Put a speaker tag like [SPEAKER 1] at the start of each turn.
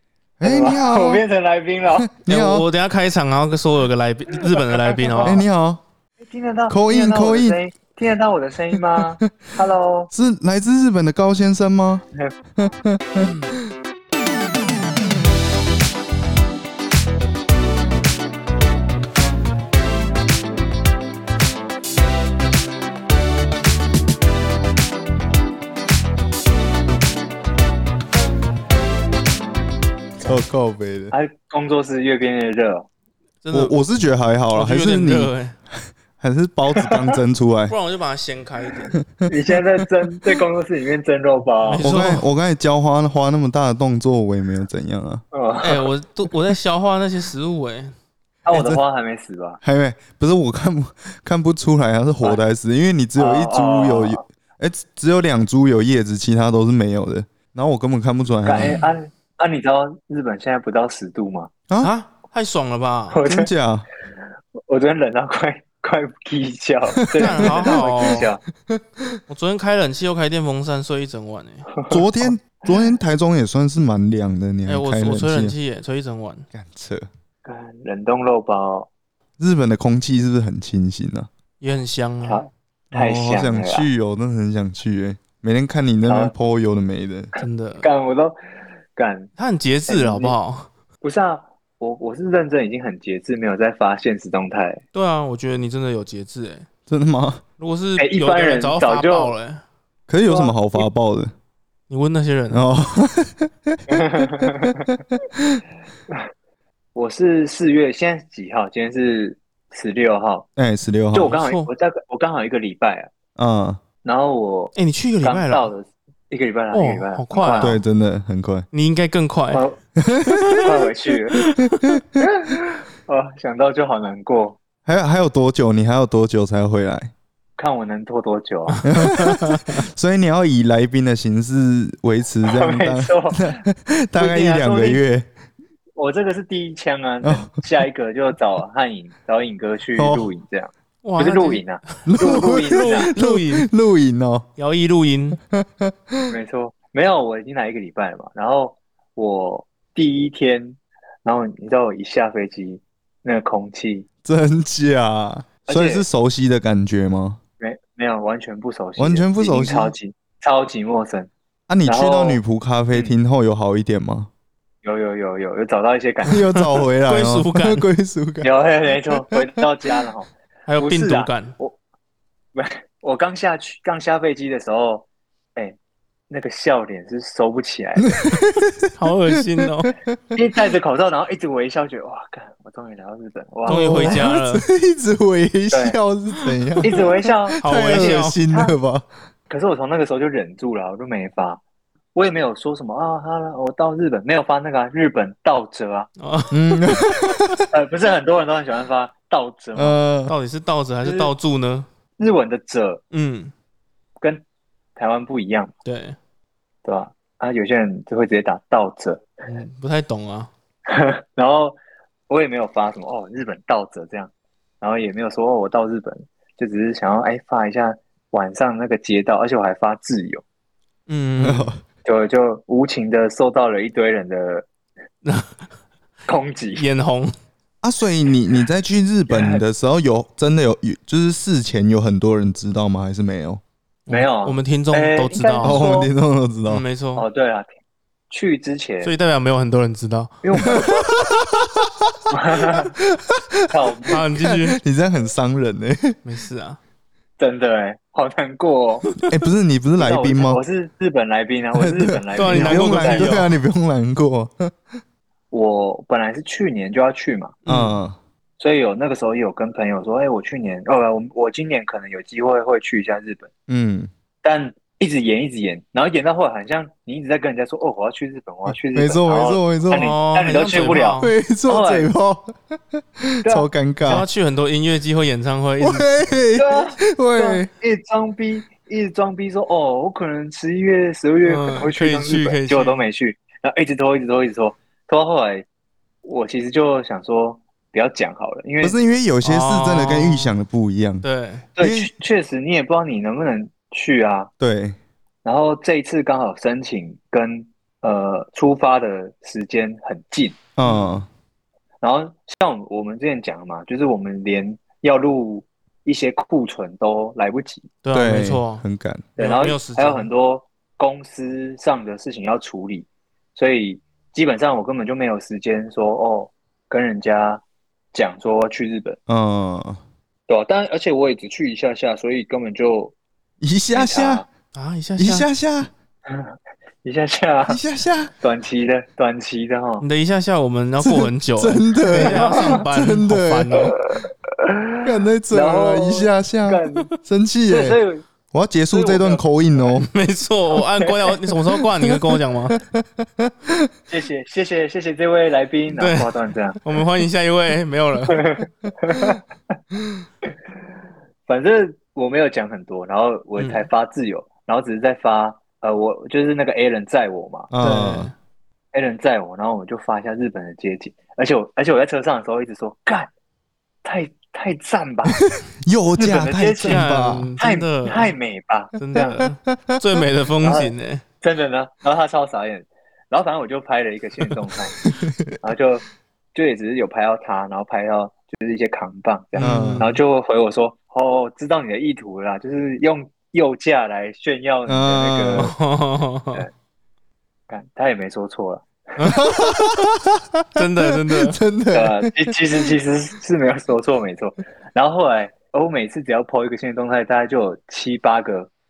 [SPEAKER 1] 哎、你好
[SPEAKER 2] 我，变成来宾 了，
[SPEAKER 1] 你
[SPEAKER 3] 欸我
[SPEAKER 1] 好，
[SPEAKER 3] 我等一下开场，然后说有个来宾，日本的来宾
[SPEAKER 1] 哎、
[SPEAKER 3] 哦，
[SPEAKER 1] 你好，
[SPEAKER 2] 听得到
[SPEAKER 1] Call
[SPEAKER 2] 听
[SPEAKER 1] in，
[SPEAKER 2] 得到我
[SPEAKER 1] call
[SPEAKER 2] 的
[SPEAKER 1] in
[SPEAKER 2] 声音听得到我的声音 吗？Hello，
[SPEAKER 1] 是来自日本的高先生吗？ 超告白的，
[SPEAKER 2] 啊，工作室越变越热 哦，
[SPEAKER 3] 真的，
[SPEAKER 1] 我我是觉得还好啦，
[SPEAKER 3] 我觉
[SPEAKER 1] 还
[SPEAKER 3] 得有
[SPEAKER 1] 是
[SPEAKER 3] 点
[SPEAKER 1] 你
[SPEAKER 3] 热哎，
[SPEAKER 1] 还是包子刚蒸出来
[SPEAKER 3] 不。然我就把它掀开一点。
[SPEAKER 2] 你现在在蒸，在工作室里面蒸肉包哦
[SPEAKER 3] 没，
[SPEAKER 1] 我刚才
[SPEAKER 3] 错
[SPEAKER 1] 我刚才浇花花那么大的动作，我也没有怎样啊，
[SPEAKER 2] 嗯，
[SPEAKER 3] 哎，我都我在消化那些食物哎，
[SPEAKER 2] 啊，我的花还没死吧？
[SPEAKER 1] 还没不是我看不看不出来它是活的还是死的，因为你只有一株
[SPEAKER 2] 哦
[SPEAKER 1] 有
[SPEAKER 2] 哦
[SPEAKER 1] 有，哎、只只有两株有叶子，其他都是没有的。然后我根本看不出来它
[SPEAKER 2] 哎，啊哎啊，你知道日本现在不到十度 吗？
[SPEAKER 3] 啊，太爽了 吧！
[SPEAKER 2] 我
[SPEAKER 1] 真
[SPEAKER 2] 真
[SPEAKER 1] 假？
[SPEAKER 2] 我昨天冷到快快踢 笑，真的冷
[SPEAKER 3] 干好
[SPEAKER 2] 到
[SPEAKER 3] 好
[SPEAKER 2] 快
[SPEAKER 3] 哦
[SPEAKER 2] 踢笑，
[SPEAKER 3] 我昨天开冷气又开电风扇，睡一整晚哎，
[SPEAKER 1] 昨天昨天台中也算是蛮凉的，你还
[SPEAKER 3] 哎，我
[SPEAKER 1] 嗯开
[SPEAKER 3] 我吹
[SPEAKER 1] 冷
[SPEAKER 3] 冷
[SPEAKER 1] 气？
[SPEAKER 3] 气耶，吹一整晚。
[SPEAKER 1] 干扯！
[SPEAKER 2] 干冷冻肉包
[SPEAKER 1] 日本的空气是不是很清新啊？
[SPEAKER 3] 也很香啊
[SPEAKER 2] 好，太
[SPEAKER 1] 哦
[SPEAKER 2] 香
[SPEAKER 1] 好
[SPEAKER 2] 了啦，
[SPEAKER 1] 想去哦，真的很想去哎、每天看你那边
[SPEAKER 2] 好
[SPEAKER 1] po 有的没的，
[SPEAKER 3] 真的，
[SPEAKER 2] 干我都干
[SPEAKER 3] 它很节制了，好不好？
[SPEAKER 2] 不是啊，我我是认真已经很节制，没有在发现实动态。
[SPEAKER 3] 对啊，我觉得你真的有节制哎。
[SPEAKER 1] 真的吗？
[SPEAKER 3] 如果是
[SPEAKER 2] 哎一
[SPEAKER 3] 有
[SPEAKER 2] 般
[SPEAKER 3] 的
[SPEAKER 2] 人
[SPEAKER 3] 早
[SPEAKER 2] 早
[SPEAKER 3] 发
[SPEAKER 2] 就
[SPEAKER 3] 爆了欸，
[SPEAKER 1] 可是有什
[SPEAKER 2] 啊
[SPEAKER 1] 么好发报的？
[SPEAKER 3] 你问那些人啊
[SPEAKER 1] 然后
[SPEAKER 2] 我是四月，现在几号？今天是十六号，
[SPEAKER 1] 哎，十六
[SPEAKER 2] 就我
[SPEAKER 1] 号
[SPEAKER 2] 刚好
[SPEAKER 3] 哦没错
[SPEAKER 2] 我大概我刚好一个礼拜啊，
[SPEAKER 1] 啊，
[SPEAKER 2] 然后我
[SPEAKER 3] 哎、你去一个礼拜
[SPEAKER 2] 刚到
[SPEAKER 3] 了，
[SPEAKER 2] 的一个礼拜了，
[SPEAKER 3] 哦
[SPEAKER 2] 一个礼拜了，
[SPEAKER 3] 好快啊
[SPEAKER 2] 很
[SPEAKER 1] 对，真的很快。
[SPEAKER 3] 你应该更快。
[SPEAKER 2] 快哦，快快回去了，哦，想到就好难过，
[SPEAKER 1] 还有还有多久？你还有多久才回来？
[SPEAKER 2] 看我能拖多久 啊？
[SPEAKER 1] 所以你要以来宾的形式维持这 样
[SPEAKER 2] 没错，
[SPEAKER 1] 大大概一两个月。
[SPEAKER 2] 我这个是第一枪啊
[SPEAKER 1] 哦，
[SPEAKER 2] 下一个就找汉影找影哥去
[SPEAKER 1] 哦
[SPEAKER 2] 录影，这样
[SPEAKER 3] 哇
[SPEAKER 2] 不是
[SPEAKER 3] 那就
[SPEAKER 2] 录影啊，录录影 这样。
[SPEAKER 3] 录影
[SPEAKER 1] 录影哦，
[SPEAKER 3] 摇曳录音，
[SPEAKER 2] 没错，没有，我已经来一个礼拜了嘛。然后我第一天，然后你知道我一下飞机，那个空气
[SPEAKER 1] 真假？
[SPEAKER 2] 且
[SPEAKER 1] 所以是熟悉的感觉吗？
[SPEAKER 2] 没没有完全不熟悉的，
[SPEAKER 1] 完全不熟悉
[SPEAKER 2] 已经超级超级陌生。
[SPEAKER 1] 啊，你去
[SPEAKER 2] 然后
[SPEAKER 1] 到女仆咖啡厅后有好一点吗？
[SPEAKER 2] 有有有有有找到一些 感觉，
[SPEAKER 1] 有找回来哦
[SPEAKER 3] 归属感
[SPEAKER 1] 归属感。
[SPEAKER 2] 有有没错，回到家了哈。
[SPEAKER 3] 还有
[SPEAKER 2] 不
[SPEAKER 3] 病
[SPEAKER 2] 是
[SPEAKER 3] 毒
[SPEAKER 2] 啊
[SPEAKER 3] 感，
[SPEAKER 2] 我刚下去，刚下飞机的时候，哎、那个笑脸是收不起 来的，
[SPEAKER 3] 好恶心哦！
[SPEAKER 2] 因为戴着口罩，然后一直微笑，觉得哇，干，我终于来到日本，哇，哦
[SPEAKER 3] 终于回家了，
[SPEAKER 1] 一直微笑是怎样？
[SPEAKER 2] 一直微笑，
[SPEAKER 3] 好
[SPEAKER 1] 太
[SPEAKER 3] 微
[SPEAKER 1] 恶
[SPEAKER 3] 笑，
[SPEAKER 1] 心了吧！
[SPEAKER 2] 可是我从那个时候就忍住了，我就没发，我也没有说什么啊，哈，我到日本没有发那个啊、日本倒折啊，
[SPEAKER 3] 哦，
[SPEAKER 1] 嗯
[SPEAKER 2] 呃，不是很多人都很喜欢发倒折吗？
[SPEAKER 1] 呃，
[SPEAKER 3] 到底是倒着还是倒住呢？
[SPEAKER 2] 日文的折
[SPEAKER 3] 嗯，
[SPEAKER 2] 跟台湾不一样，
[SPEAKER 3] 对，
[SPEAKER 2] 对吧？啊，有些人就会直接打倒折，
[SPEAKER 3] 嗯，不太懂啊。
[SPEAKER 2] 然后我也没有发什么哦，日本倒折这样，然后也没有说、哦、我到日本，就只是想要哎发一下晚上那个街道，而且我还发自由，
[SPEAKER 3] 嗯，
[SPEAKER 2] 就就无情的受到了一堆人的攻击。
[SPEAKER 3] 眼红，
[SPEAKER 1] 啊，所以你你在去日本的时候有真的有有就是事前有很多人知道吗？还是没有？
[SPEAKER 2] 没有
[SPEAKER 3] 我们听众
[SPEAKER 2] 哎
[SPEAKER 3] 都知道
[SPEAKER 2] 应
[SPEAKER 1] 哦，
[SPEAKER 2] 该
[SPEAKER 3] 啊，
[SPEAKER 1] 我们听众都知道
[SPEAKER 3] 嗯，。没错
[SPEAKER 2] 哦，，对啊，去之前，
[SPEAKER 3] 所以代表没有很多人知 道。
[SPEAKER 2] 因为 我靠，
[SPEAKER 3] 好，你继续，
[SPEAKER 1] 你这样很伤人呢、欸。
[SPEAKER 3] 没事啊。
[SPEAKER 2] 真的哎，好难过哦。
[SPEAKER 1] 哎、不是你不是来宾吗
[SPEAKER 2] 我？是日本来宾啊，我是日本来宾
[SPEAKER 3] 对啊
[SPEAKER 2] 啊。
[SPEAKER 1] 你不
[SPEAKER 3] 你难过
[SPEAKER 1] 用
[SPEAKER 3] 个
[SPEAKER 1] 难，
[SPEAKER 3] 屁哦
[SPEAKER 1] 对啊，你不用难过。
[SPEAKER 2] 我本来是去年就要去嘛，
[SPEAKER 1] 嗯，
[SPEAKER 2] 所以有那个时候也有跟朋友说，哎，我去年，哦，我我今年可能有机会会去一下日本，
[SPEAKER 1] 嗯，
[SPEAKER 2] 但一直延一直延，然后延到后来，好像你一直在跟人家说，哦，我要去日本，我要去日本，
[SPEAKER 1] 没错
[SPEAKER 2] 然
[SPEAKER 1] 没
[SPEAKER 2] 后
[SPEAKER 1] 错没错
[SPEAKER 2] 那你
[SPEAKER 3] 哦，
[SPEAKER 2] 那你都去不了
[SPEAKER 3] 很像嘴
[SPEAKER 1] 没错，嘴炮
[SPEAKER 2] 对啊
[SPEAKER 1] 超尴
[SPEAKER 3] 炮想要
[SPEAKER 1] 尬。
[SPEAKER 3] 去很多音乐季或演唱会，一直
[SPEAKER 1] 喂
[SPEAKER 2] 对啊，
[SPEAKER 3] 哎
[SPEAKER 1] 喂，
[SPEAKER 2] 对，一直装逼，一直装逼说哦，我可能十一月、十二月
[SPEAKER 3] 嗯
[SPEAKER 2] 可能会去一趟日
[SPEAKER 3] 可以去可以
[SPEAKER 2] 本，
[SPEAKER 3] 去
[SPEAKER 2] 结果都没去，然后一直拖，一直拖，一直拖，拖到后来，我其实就想说不要讲好了，因为
[SPEAKER 1] 不是因为有些事真
[SPEAKER 2] 哦
[SPEAKER 1] 的跟预想的不一样。
[SPEAKER 3] 对，
[SPEAKER 2] 对，
[SPEAKER 1] 因为
[SPEAKER 2] 确确实你也不知道你能不能去啊，
[SPEAKER 1] 对，
[SPEAKER 2] 然后这一次刚好申请跟呃出发的时间很近，
[SPEAKER 1] 嗯
[SPEAKER 2] 然后像我们之前讲的嘛，就是我们连要录一些库存都来不及，
[SPEAKER 3] 对啊，
[SPEAKER 1] 对，
[SPEAKER 3] 没错，
[SPEAKER 1] 很赶，
[SPEAKER 2] 对，
[SPEAKER 3] 没有
[SPEAKER 2] 然后
[SPEAKER 3] 没有时
[SPEAKER 2] 还
[SPEAKER 3] 间
[SPEAKER 2] 有很多公司上的事情要处理，所以基本上我根本就没有时间说哦跟人家讲说去日本，
[SPEAKER 1] 嗯，
[SPEAKER 2] 对吧、啊但而且我也只去一下下，所以根本就
[SPEAKER 1] 一下
[SPEAKER 2] 没差
[SPEAKER 1] 下，
[SPEAKER 3] 啊，一
[SPEAKER 2] 哎
[SPEAKER 3] 下
[SPEAKER 1] 一
[SPEAKER 2] 一下
[SPEAKER 1] 下下，
[SPEAKER 2] 下
[SPEAKER 1] 一下下，
[SPEAKER 2] 短期的短期的哈，
[SPEAKER 3] 你的一下下，我们要过很久，
[SPEAKER 1] 真
[SPEAKER 3] 等一下
[SPEAKER 1] 的
[SPEAKER 3] 要上班，
[SPEAKER 1] 真的
[SPEAKER 3] 好烦哦。
[SPEAKER 1] 干太扯了，
[SPEAKER 2] 然后
[SPEAKER 1] 一下
[SPEAKER 3] 嗯
[SPEAKER 1] 下，
[SPEAKER 2] 干
[SPEAKER 1] 生气
[SPEAKER 2] 对，所
[SPEAKER 1] 耶！
[SPEAKER 2] 以
[SPEAKER 1] 我要结束这段口音哦，
[SPEAKER 3] 没错，我按挂掉，你什么时候挂？你可以跟我讲 吗？
[SPEAKER 2] 谢谢谢谢谢谢这位来宾，
[SPEAKER 3] 对
[SPEAKER 2] 然后挂断这样。
[SPEAKER 3] 我们欢迎下一位，没有了。
[SPEAKER 2] 反正我没有讲很多，然后
[SPEAKER 3] 嗯
[SPEAKER 2] 我才发自由，然后只是在发呃，我就是那个 A 人载我
[SPEAKER 3] 哦
[SPEAKER 2] 嘛
[SPEAKER 1] 嗯，
[SPEAKER 2] ，A 人载我，然后我们就发一下日本的街景，而且我而且我在车上的时候一直说干，太太赞 吧，
[SPEAKER 1] 右驾
[SPEAKER 2] 日本的
[SPEAKER 1] 太
[SPEAKER 2] 街景
[SPEAKER 1] 正吧，
[SPEAKER 2] 太
[SPEAKER 3] 真的
[SPEAKER 2] 太美吧，
[SPEAKER 3] 真的最美的风景欸呢，
[SPEAKER 2] 真的呢。然后他超傻眼，然后反正我就拍了一个现实动态， 然后就就也只是有拍到他，然后拍到就是一些扛棒这样，
[SPEAKER 1] 嗯
[SPEAKER 2] 然后就回我说哦，知道你的意图了啦，就是用右驾来炫耀你的那个。
[SPEAKER 1] 嗯
[SPEAKER 2] 干，他也没说错了，
[SPEAKER 3] 真的真的，
[SPEAKER 1] 真
[SPEAKER 2] 对
[SPEAKER 1] 的，
[SPEAKER 2] 吧？其其实其实是没有说错，没错。然后后来，我每次只要 PO 一个新的动态，大概就有七八个